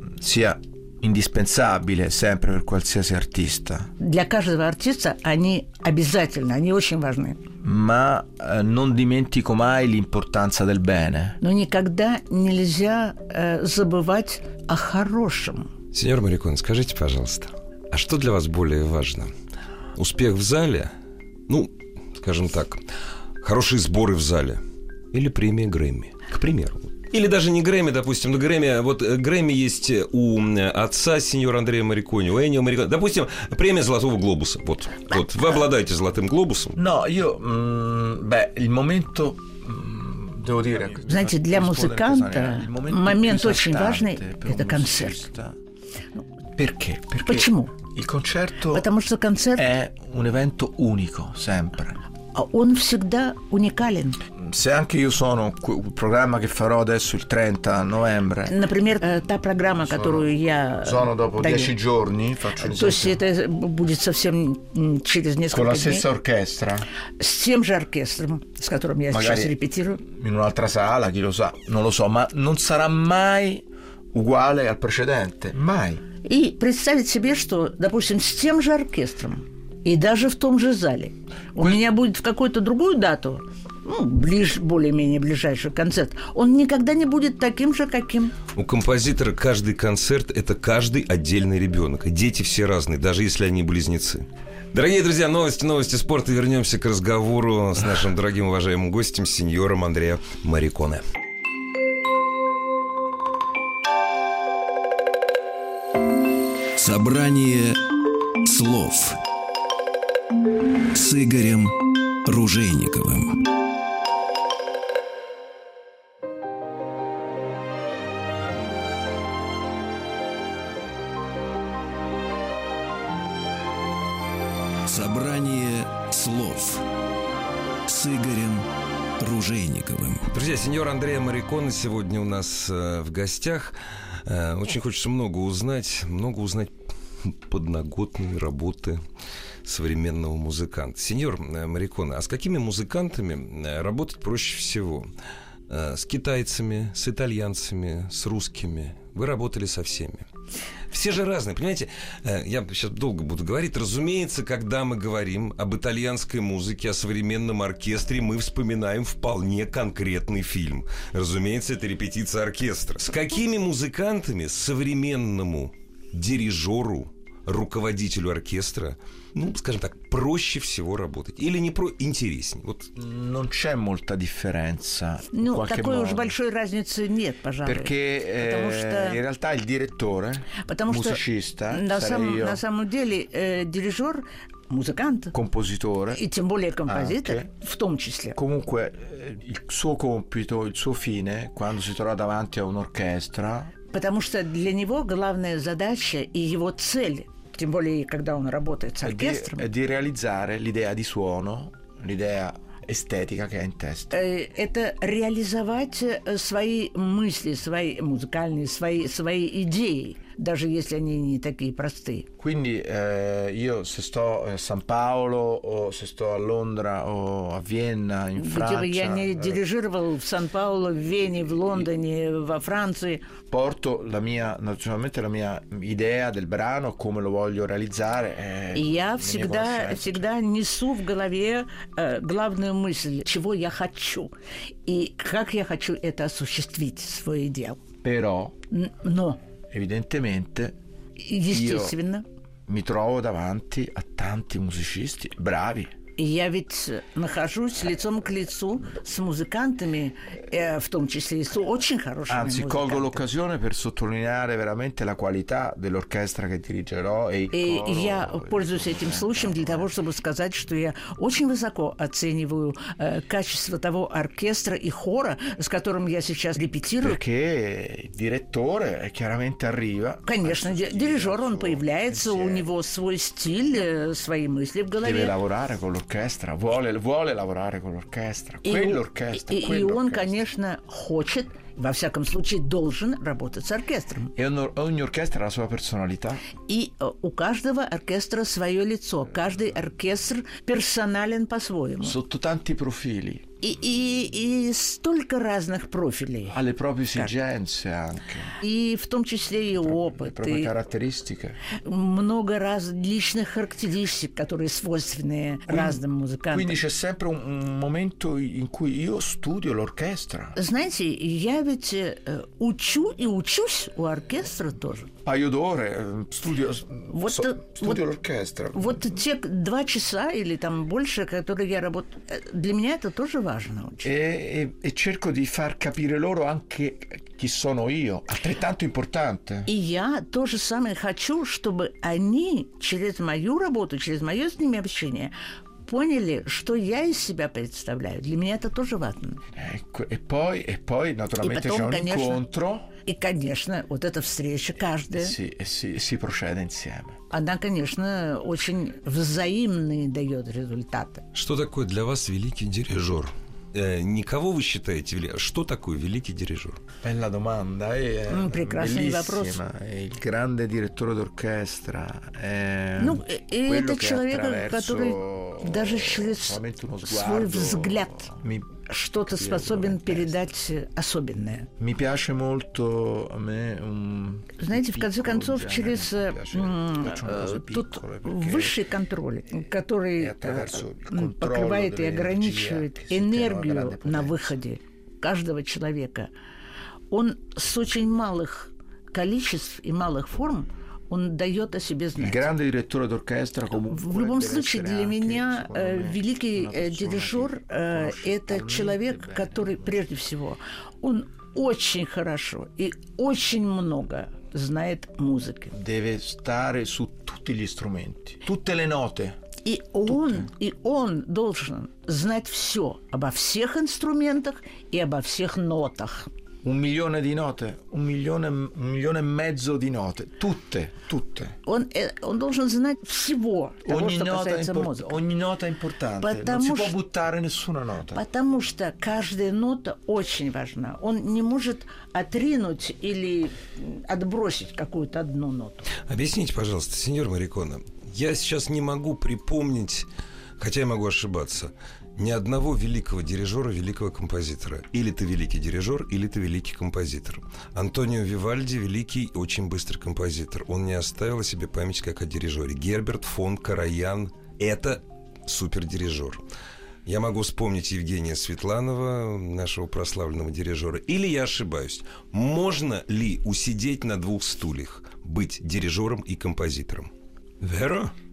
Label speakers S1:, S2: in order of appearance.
S1: sia indispensabile sempre per qualsiasi artista,
S2: для каждого артиста, они обязательно, они очень важны.
S1: ma eh, non dimentico mai l'importanza del bene.
S2: Но никогда нельзя э, забывать о хорошем.
S3: Сеньор Марикон, скажите, пожалуйста, а что для вас более важно? Успех в зале? Ну, скажем так, хорошие сборы в зале? Или премия Грэмми, к примеру? Или даже не Грэмми, допустим, но Грэмми, вот э, Грэмми есть э, у м, отца сеньора Андрея Марикони, у Энио Марикони. Допустим, премия Золотого Глобуса, вот, вот, вы обладаете Золотым Глобусом.
S1: No, io, mm, beh, il momento... mm, Devo dire,
S2: Знаете, для музыканта
S1: Il
S2: момент
S1: più
S2: очень важный
S1: esaltante per
S2: это
S1: un
S2: концерт.
S1: musicista. Perché? Perché
S2: Почему?
S1: il concerto
S2: Потому что концерт,
S1: è un evento unico, sempre.
S2: а он всегда уникален.
S1: Se anche io sono que- un programma che farò adesso il 30 novembre,
S2: Например, э, та программа, которую я... э,
S1: sono dopo
S2: даю.
S1: 10 giorni, faccio un
S2: То есть
S1: esempio,
S2: это будет совсем м, через
S1: con la
S2: несколько дней.
S1: stessa orchestra,
S2: С тем же оркестром, с которым я
S1: Magari-
S2: сейчас репетирую.
S1: in un'altra sala, chi lo sa, non lo so, ma non sarà mai uguale al precedente, mai.
S2: И представить себе, что, допустим, с тем же оркестром и даже в том же зале у меня будет в какую-то другую дату, ну, ближ, более-менее ближайший концерт, он никогда не будет таким же, каким
S3: У композитора каждый концерт – это каждый отдельный ребенок. И дети все разные, даже если они близнецы. Дорогие друзья, новости, новости спорта. Вернемся к разговору с нашим дорогим уважаемым гостем, сеньором Андреем Мариконе.
S4: Собрание слов с Игорем Ружейниковым. Собрание слов с Игорем Ружейниковым.
S3: Друзья, сеньор Андрей Мариконе сегодня у нас э, в гостях. Э, очень хочется много узнать, много узнать подноготной работы современного музыканта. Сеньор э, Мариконе, а с какими музыкантами э, работать проще всего? Э, с китайцами, с итальянцами, с русскими? Вы работали со всеми. Все же разные, понимаете? Э, Я сейчас долго буду говорить. Разумеется, когда мы говорим об итальянской музыке, о современном оркестре, мы вспоминаем вполне конкретный фильм. Разумеется, это репетиция оркестра. С какими музыкантами современному дирижеру, руководителю оркестра, ну, скажем так, проще всего работать? Или не про интереснее? Вот
S1: Non c'è molta differenza. in
S2: Ну,
S1: qualche
S2: такой уж
S1: modo.
S2: большой разницы нет, пожалуй.
S1: Perché
S2: Потому
S1: eh,
S2: что-
S1: in realtà il direttore,
S2: Потому что
S1: musicista,
S2: на,
S1: sarei
S2: самом-
S1: io,
S2: на самом деле э, дирижер, музыкант,
S1: compositore,
S2: и тем более композитор,
S1: Anche.
S2: в том числе.
S1: comunque eh, il suo compito, il suo fine, quando si trova davanti a un'orchestra,
S2: Потому что для него главная задача и его цель, тем более, когда он работает с
S1: è di,
S2: оркестром,
S1: è di realizzare l'idea di suono, l'idea estetica che ha in testa.
S2: э, это реализовать э, свои мысли, свои музыкальные, свои, свои идеи. даже если они не такие простые.
S1: Quindi eh, io se sto a San Paolo o se sto a Londra o a Vienna, in
S2: Где
S1: Francia,
S2: бы я не
S1: eh,
S2: дирижировал в Сан-Паулу, в Вене, в Лондоне, во Франции,
S1: porto la mia, naturalmente la mia idea del brano, come lo voglio realizzare. eh,
S2: И я
S1: mi posso
S2: всегда,
S1: essere.
S2: всегда несу в голове э, главную мысль, чего я хочу и как я хочу это осуществить, свое дело.
S1: Però
S2: Н- Но,
S1: evidentemente
S2: естественно,
S1: mi trovo davanti a tanti musicisti bravi.
S2: я ведь нахожусь лицом к лицу с музыкантами, э, в том числе и с очень хорошими
S1: Anzi, colgo
S2: музыкантами.
S1: l'occasione per sottolineare veramente la qualità dell'orchestra che dirigerò e il
S2: И
S1: coro.
S2: я пользуюсь этим случаем для того, чтобы сказать, что я очень высоко оцениваю э, качество того оркестра и хора, с которым я сейчас репетирую,
S1: Perché il direttore eh, chiaramente arriva.
S2: Конечно, ди- дирижер, он появляется, у него свой стиль, э, свои мысли в
S1: Deve
S2: голове.
S1: lavorare con l'orchestra, vuole, vuole lavorare con l'orchestra,
S2: И, он-
S1: quell'orchestra,
S2: и- и он,
S1: quell'orchestra.
S2: конечно, хочет, во всяком случае, должен работать с оркестром.
S1: E ogni, ogni orchestra ha la sua personalità.
S2: И э, у каждого оркестра свое лицо, каждый оркестр персонален по-своему.
S1: Sotto tanti profili,
S2: И, и- и столько разных профилей,
S1: ha le proprie esigenze anche,
S2: и в том числе и
S1: le
S2: опыт,
S1: proprie
S2: и
S1: caratteristiche.
S2: много различных характеристик, которые свойственны разным музыкантам.
S1: Quindi c'è sempre un, un momento in cui io studio l'orchestra.
S2: Знаете, я ведь э, учу и учусь у оркестра тоже.
S1: Un paio d'ore eh, studio,
S2: Вот,
S1: so-
S2: э,
S1: studio
S2: вот-
S1: l'orchestra.
S2: Вот те два часа или там больше, которые я работаю, э, для меня это тоже важно очень.
S1: E, e- e cerco di far capire loro anche chi sono io, altrettanto importante.
S2: И я то же самое хочу, чтобы они через мою работу, через мое с ними общение поняли, что я из себя представляю. Для меня это тоже важно.
S1: Ecco, e, poi, e poi naturalmente
S2: Ipaton,
S1: c'è un
S2: конечно.
S1: incontro
S2: И, конечно, вот эта встреча
S1: e
S2: каждая,
S1: si, e si- e si procede insieme.
S2: она, конечно, очень взаимные дает результаты.
S3: Что такое для вас великий дирижер? Э, Никого вы считаете вели- Что такое великий дирижер?
S1: Bella domanda, è
S2: Mm, prekrasny
S1: bellissima. È il grande direttore d'orchestra. È
S2: Ну, э, э,
S1: quello
S2: это
S1: che
S2: человек,
S1: attraverso
S2: который даже через
S1: solamente uno
S2: свой
S1: sguardo
S2: взгляд
S1: mi-
S2: что-то
S1: Sì,
S2: способен
S1: veramente.
S2: передать э, особенное.
S1: Mi piace molto a me un...
S2: Знаете, в конце концов, через э, м, э, тот
S1: тут
S2: высший контроль, который
S1: это verso il
S2: э,
S1: controllo
S2: покрывает и
S1: dell'energia
S2: ограничивает
S1: che si tiene alla grande
S2: энергию на
S1: potenza.
S2: выходе каждого человека, он с очень малых количеств и малых форм он дает о себе
S1: Il
S2: знать.
S1: grande direttore d'orchestra comunque
S2: В любом
S1: deve
S2: случае,
S1: essere
S2: для
S1: anche,
S2: меня
S1: secondo
S2: э,
S1: me,
S2: великий
S1: una
S2: э,
S1: persona
S2: дирижер
S1: che
S2: э,
S1: conosce
S2: это
S1: talmente
S2: человек,
S1: bene
S2: который,
S1: quello
S2: прежде всего, он очень хорошо и очень много знает музыки.
S1: che Deve stare su tutti gli strumenti, tutte le note.
S2: И он, и он должен знать все обо всех инструментах и обо всех нотах.
S1: Un milione di note, un milione, un milione e mezzo di note, tutte, tutte.
S2: Он, э, он должен знать всего того,
S1: Ogni
S2: что
S1: nota, è
S2: касается
S1: import-
S2: музыки.
S1: ogni nota è importante, non
S2: Потому
S1: si può
S2: что-
S1: buttare nessuna nota.
S2: Потому что каждая нота очень важна. Он не может отринуть или м, отбросить какую-то одну ноту.
S3: Объясните, пожалуйста, сеньор Марикона, я сейчас не могу припомнить, хотя я могу ошибаться, ни одного великого дирижера, великого композитора. Или ты великий дирижер, или ты великий композитор. Антонио Вивальди – великий и очень быстрый композитор. Он не оставил о себе память как о дирижере. Герберт фон Караян – это супердирижер. Я могу вспомнить Евгения Светланова, нашего прославленного дирижера. Или я ошибаюсь. Можно ли усидеть на двух стульях, быть дирижером и композитором? Вера?